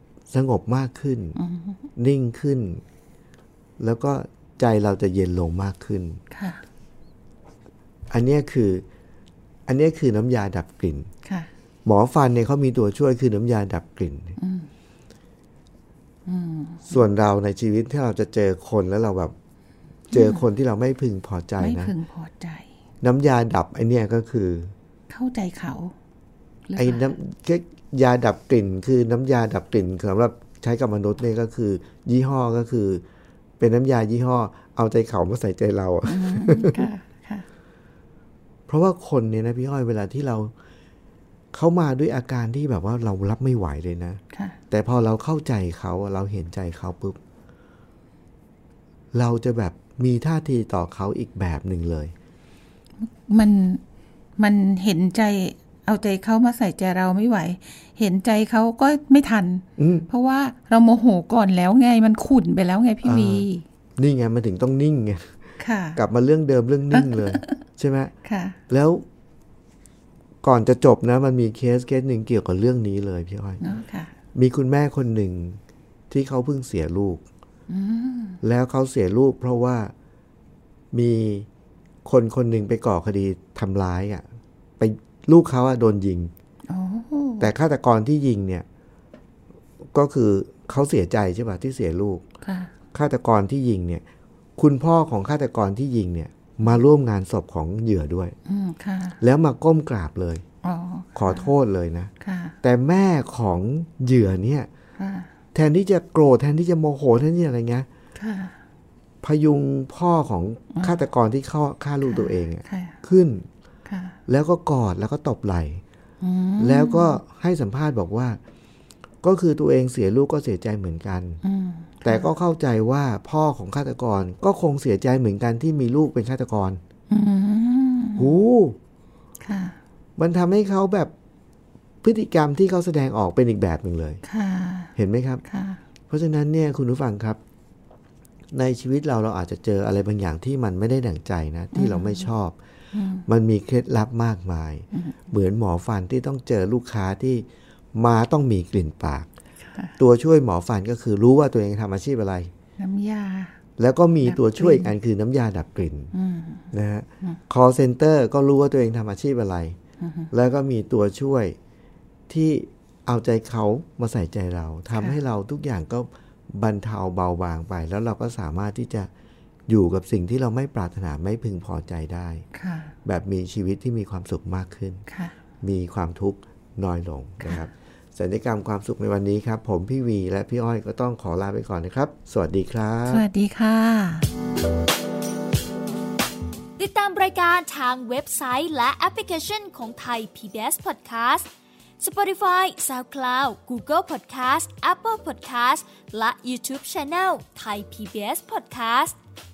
สงบมากขึ้น นิ่งขึ้น แล้วก็ใจเราจะเย็นลงมากขึ้น ค่ะ อันเนี้ยคือ อันเนี้ยคือน้ำยาดับกลิ่น ค่ะ หมอฟันเนี่ยเขามีตัวช่วยคือน้ำยาดับกลิ่นส่วนเราในชีวิตที่เราจะเจอคนแล้วเราแบบ เจอคนที่เราไม่พึงพอใจ ไม่ นะ พึงพอใจ น้ำยาดับไอเนี่ยก็คือ เข้าใจเขาหรือ ไอ้ เปล่า น้ำแค่ยาดับกลิ่น คือน้ำยาดับกลิ่นสำหรับใช้กับมนุษย์เนี่ยก็คือ ยี่ห้อก็คือ เป็นน้ำยายี่ห้อ เอาใจเขามาใส่ใจเราอะ อืมค่ะ ค่ะ เพราะว่าคนเนี่ยนะพี่อ้อยเวลาที่เราเข้ามาด้วยอาการที่แบบว่าเรารับไม่ไหวเลยนะ ค่ะ แต่พอเราเข้าใจเขาอะเราเห็นใจเขาปุ๊บ เราจะแบบมีท่าทีต่อเขาอีกแบบหนึ่งเลย มันมันเห็นใจ เอาใจเขามาใส่ใจเราไม่ไหว เห็นใจเขาก็ไม่ทัน อืม เพราะว่าเราโมโหก่อนแล้วไงมันขุ่นไปแล้วไงพี่วี นี่ไงมันถึงต้องนิ่งไง ค่ะ กลับมาเรื่องเดิมเรื่องนิ่งเลย ใช่ไหม ค่ะ แล้วก่อนจะจบนะ มันมีเคสเคสหนึ่งเกี่ยวกับเรื่องนี้เลยพี่อ้อย เนาะค่ะ มีคุณแม่คนหนึ่งที่เขาเพิ่งเสียลูกแล้วเขาเสียลูกเพราะว่ามีคนคนหนึ่งไปก่อคดีทำร้ายอะ่ะ ไปลูกเขาอะโดนยิง โอ้โห แต่ฆาตกรที่ยิงเนี่ย ก็คือเขาเสียใจใช่ป่ะที่เสียลูก ค่ะ ฆาตกรที่ยิงเนี่ย คุณพ่อของฆาตกรที่ยิงเนี่ย มาร่วมงานศพของเหยื่อด้วย อืม ค่ะ แล้วมาก้มกราบเลย อ๋อ ขอโทษเลยนะ ค่ะ แต่แม่ของเหยื่อเนี่ย ค่ะ แทนที่จะโกรธแทนที่จะโมโหแทนที่จะอะไรเงี้ย ค่ะ พยุงพ่อของฆาตกรที่ฆ่าฆ่าลูกตัวเองอะ ค่ะ ขึ้น ค่ะ แล้วก็กอดแล้วก็ตบไหล่ อืม แล้วก็ให้สัมภาษณ์บอกว่า ก็คือตัวเองเสียลูกก็เสียใจเหมือนกัน อืม แต่ก็เข้าใจว่าพ่อของฆาตกรก็คงเสียใจเหมือนกันที่มีลูกเป็นฆาตกร อืม หู ค่ะ มันทำให้เขาแบบพฤติกรรมที่เขาแสดงออกเป็นอีกแบบหนึ่งเลย ค่ะ เห็นไหมครับ ค่ะ เพราะฉะนั้นเนี่ยคุณผู้ฟังครับ ในชีวิตเราเราอาจจะเจออะไรบางอย่างที่มันไม่ได้ดั่งใจนะ ที่เราไม่ชอบ มันมีเคล็ดลับมากมาย เหมือนหมอฟันที่ต้องเจอลูกค้าที่มาต้องมีกลิ่นปาก ค่ะ ตัวช่วยหมอฟันก็คือรู้ว่าตัวเองทำอาชีพอะไร น้ำยา แล้วก็มี ดับ ตัวช่วยอีก กลิ่น อันคือน้ำยาดับกลิ่น อืม นะฮะ อืม call center ก็รู้ว่าตัวเองทำอาชีพอะไร อือฮึ แล้วก็มีตัวช่วยที่เอาใจเขามาใส่ใจเราทำ ค่ะ ให้เราทุกอย่างก็บรรเทาเบาบางไป แล้วเราก็สามารถที่จะอยู่กับสิ่งที่เราไม่ปรารถนาไม่พึงพอใจได้ ค่ะ แบบมีชีวิตที่มีความสุขมากขึ้น ค่ะ มีความทุกข์น้อยลงนะครับสัญญกรรมความสุขในวันนี้ครับ ผมพี่วีและพี่อ้อยก็ต้องขอลาไปก่อนนะครับ สวัสดีครับ สวัสดีค่ะ ติดตามรายการทางเว็บไซต์และแอปพลิเคชันของไทย PBS Podcast Spotify SoundCloud Google Podcast Apple Podcast และ YouTube Channel ไทย PBS Podcast